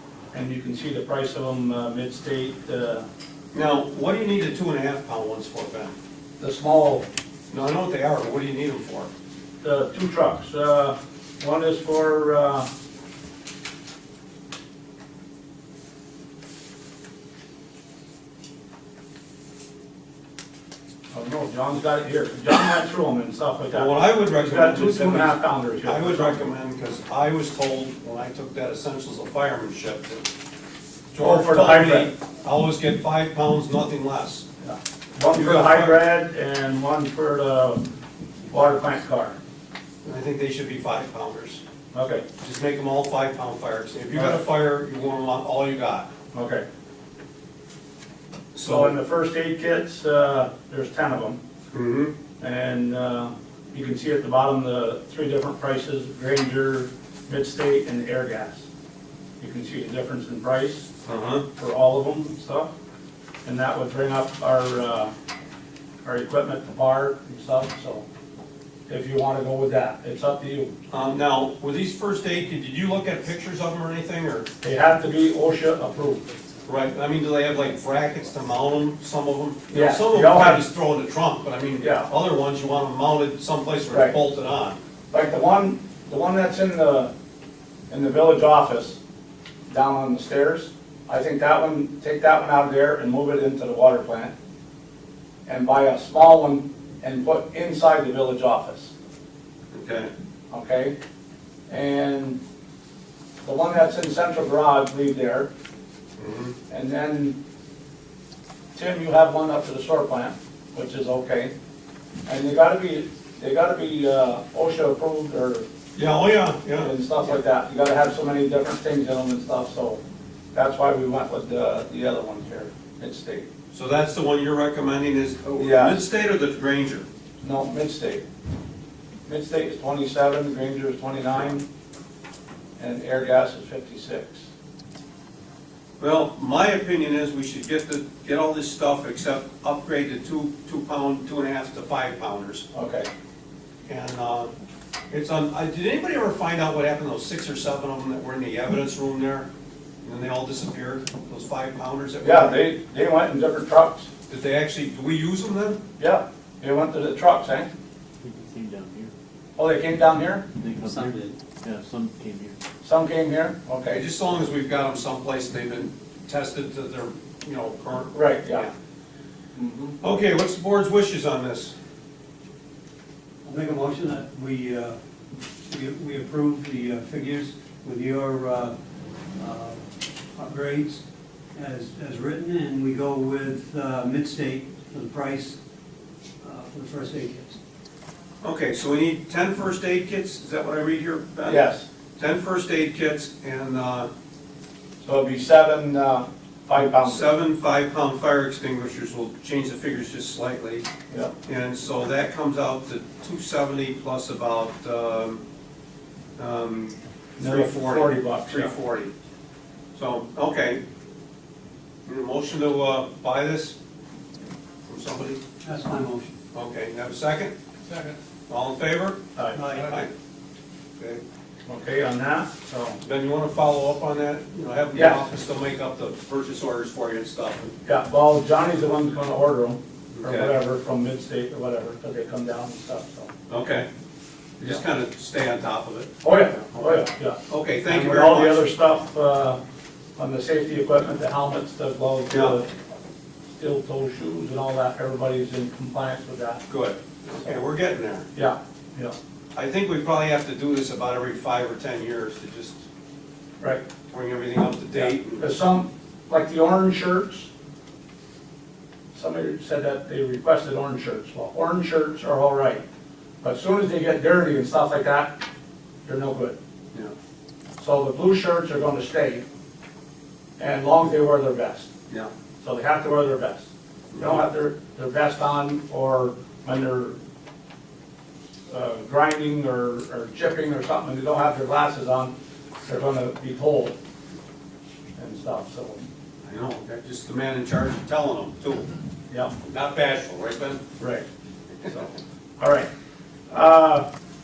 And you can see the price of them, uh, mid-state, uh, Now, what do you need the two and a half pound ones for, Ben? the small, No, I know what they are, but what do you need them for? the two trucks. Uh, one is for, uh, oh, no, John's got it here. John went through them and stuff like that. Well, what I would He's got recommend two, is two and a half that pounders. we, here. I would recommend, because I was told when I took that essentials of firemanship that Oh, George for the told me, hybrid. always get five pounds, nothing less. Yeah. One for the hybrid and one for the water plant car. And I think they should be five pounders. Okay, Just make them all five pound fires. If you got a fire, you want them on all you got. okay. So in So. the first aid kits, uh, there's ten of them. Mhm. And uh, you can see at the bottom the three different prices, Granger, Midstate, and Air Gas. You can see the difference in price Uh-huh. for all of them and stuff. And that would bring up our, uh, our equipment, the bar and stuff, so if you want to go with that, it's up to you. Um, now, were these first aid, did you look at pictures of them or anything, or, They have to be OSHA approved. right, I mean, do they have like brackets to mount them, some of them? You know, Yeah, Some of they them all I have- just throw in the trunk, but I mean, Yeah. other ones, you want them mounted someplace where they're Right. bolted on. Like the one, the one that's in the, in the village office, down on the stairs, I think that one, take that one out of there and move it into the water plant. And buy a small one and put inside the village office, Okay. okay? And the one that's in central garage, leave there. And then, Tim, you have one up to the sewer plant, which is okay. And they gotta be, they gotta be uh, OSHA approved or Yeah, oh, yeah, yeah, and stuff like that. You gotta have so many different things in them and stuff, so that's why we went with the, the other ones here, mid-state. so that's the one you're recommending is, Oh, Yeah. mid-state or the Granger? No, mid-state. Mid-state is twenty-seven, Granger is twenty-nine, and air gas is fifty-six. Well, my opinion is we should get the, get all this stuff except upgrade the two, two pound, two and a half to five pounders. Okay, And, uh, it's on, I, did anybody ever find out what happened to those six or seven of them that were in the evidence room there? And then they all disappeared, those five pounders that were? yeah, they, they went in different trucks. Did they actually, do we use them then? Yeah, they went to the trucks, eh? We came down here. Oh, they came down here? They come Some here. did. Yeah, some came here. Some came here? Okay, Okay, just as long as we've got them someplace and they've been tested to their, you know, current. right, yeah. Mhm. Okay, what's the board's wishes on this? I'll make a motion that we, uh, we- we approve the uh, figures with your uh, uh, upgrades as, as written, and we go with uh, Midstate for the price uh, for the first aid kits. Okay, so we need ten first aid kits, is that what I read here, Ben? Yes, Ten first aid kits and, uh, so it'd be seven, uh, five pounds. seven five-pound fire extinguishers, we'll change the figures just slightly. Yeah, And so that comes out to two seventy plus about, um, um, Another three forty. 40 bucks, yeah. Three forty. So, okay. Need a Motion to, uh, buy this from somebody? That's my motion. Okay, you have a second? Second. All in favor? all right. Aye. Okay, Okay, on that, so. Ben, you wanna follow up on that? You know, have the Yeah. office, they'll make up the purchase orders for you and stuff. Yeah, well, Johnny's the one that's gonna order them, or Okay. whatever, from Midstate or whatever, because they come down and stuff, so. Okay. Just kinda stay on top of it. Oh, yeah, oh, yeah, yeah. Okay, thank you And very All much. the other stuff, uh, on the safety equipment, the helmets, the gloves, the Yeah. steel toe shoes and all that, everybody's in compliance with that. Good. Okay, we're getting there. Yeah, yeah, I think we probably have to do this about every five or 10 years to just right. bring everything up to date. Because some, like the orange shirts, somebody said that they requested orange shirts. Well, orange shirts are all right, but as soon as they get dirty and stuff like that, they're no good. Yeah. So the blue shirts are gonna stay, and as long as they wear their vest. Yeah. So they have to wear their vest. They don't have their, their vest on, or when they're uh, grinding or, or chipping or something, they don't have their glasses on, they're gonna be cold and stuff, so, I know, that's just the man in charge of telling them too. yeah, Not bashful, right, Ben? right. So, all right. Uh,